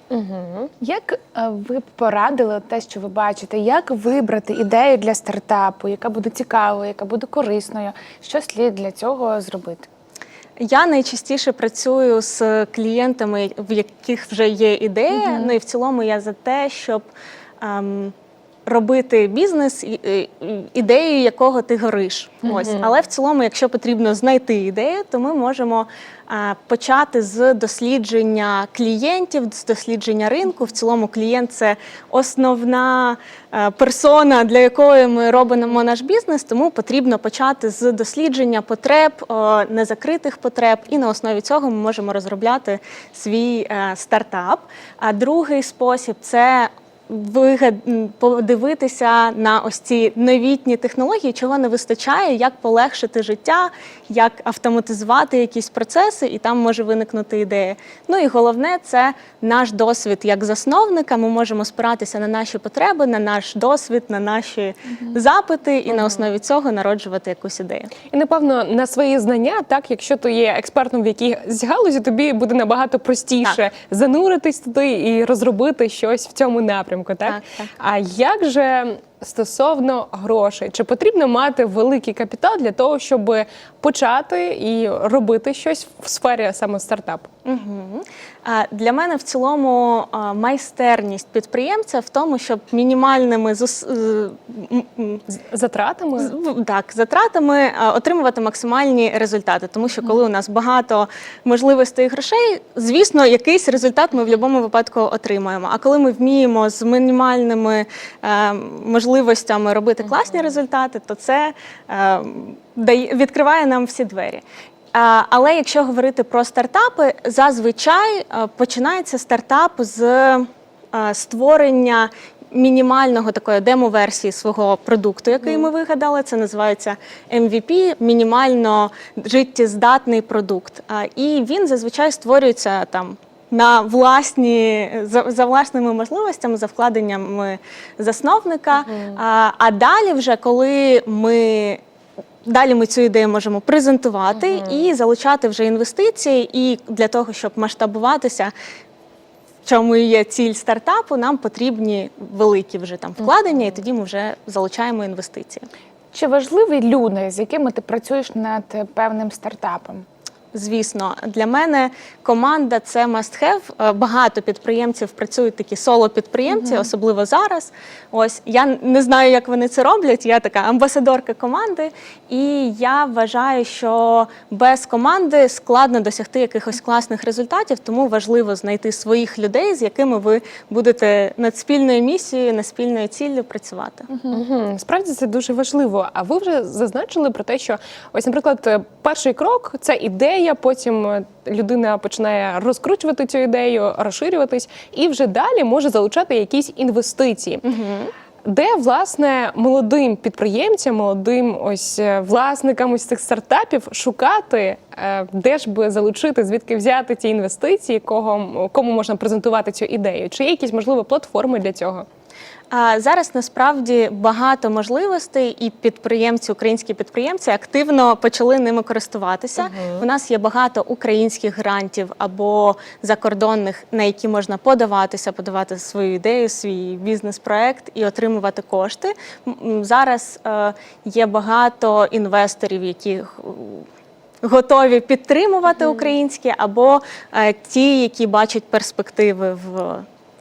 Угу. Як е, ви б порадили те, що ви бачите, як вибрати ідею для стартапу, яка буде цікавою, яка буде корисною? Що слід для цього зробити? Я найчастіше працюю з клієнтами, в яких вже є ідея. Ну і в цілому я за те, щоб ем, робити бізнес, ідеєю якого ти гориш. Ось, але в цілому, якщо потрібно знайти ідею, то ми можемо е, почати з дослідження клієнтів, з дослідження ринку. В цілому, клієнт це основна е, персона, для якої ми робимо наш бізнес. Тому потрібно почати з дослідження потреб, е, незакритих потреб, і на основі цього ми можемо розробляти свій е, стартап. А другий спосіб це вигад... подивитися на ось ці новітні технології, чого не вистачає, як полегшити життя, як автоматизувати якісь процеси, і там може виникнути ідея. Ну і головне це наш досвід як засновника. Ми можемо спиратися на наші потреби, на наш досвід, на наші запити, і на основі цього народжувати якусь ідею. І напевно на свої знання, так якщо ти є експертом в якійсь галузі, тобі буде набагато простіше Так. зануритись туди і розробити щось в цьому напрямку. Так, Так, так. а як же стосовно грошей, чи потрібно мати великий капітал для того, щоб почати і робити щось в сфері саме стартапу? Угу. Для мене в цілому майстерність підприємця в тому, щоб мінімальними зус... затратами? так, затратами отримувати максимальні результати. Тому що коли у нас багато можливостей і грошей, звісно, якийсь результат ми в будь-якому випадку отримаємо. А коли ми вміємо з мінімальними е, можливостями робити класні результати, то це е, дає, відкриває нам всі двері. А, Але якщо говорити про стартапи, зазвичай е, починається стартап з е, створення мінімального такої демо-версії свого продукту, який ми вигадали. Це називається MVP, мінімально життєздатний продукт. І він зазвичай створюється там. На власні за, за власними можливостями, за вкладеннями засновника. А, а далі, вже коли ми Далі ми цю ідею можемо презентувати і залучати вже інвестиції. І для того, щоб масштабуватися, в чому і є ціль стартапу, нам потрібні великі вже там вкладення, і тоді ми вже залучаємо інвестиції. Чи важливі люди, з якими ти працюєш над певним стартапом? Звісно, для мене команда це must have. Е, Багато підприємців працюють такі соло-підприємці, особливо зараз. Ось я не знаю, як вони це роблять. Я така амбасадорка команди, і я вважаю, що без команди складно досягти якихось класних результатів, тому важливо знайти своїх людей, з якими ви будете над спільною місією, над спільною ціллю працювати. Угу. Справді це дуже важливо. А ви вже зазначили про те, що ось, наприклад, е, перший крок це ідея, ідея, потім е, людина починає розкручувати цю ідею, розширюватись, і вже далі може залучати якісь інвестиції. Де власне молодим підприємцям, молодим ось е, власникам ось цих стартапів шукати, е, де ж би залучити, звідки взяти ті інвестиції, кого кому можна презентувати цю ідею? Чи є якісь можливо платформи для цього? А зараз насправді багато можливостей, і підприємці, українські підприємці активно почали ними користуватися. У нас є багато українських грантів або закордонних, на які можна подаватися, подавати свою ідею, свій бізнес-проект і отримувати кошти. Зараз е, є багато інвесторів, які готові підтримувати українське, або е, ті, які бачать перспективи в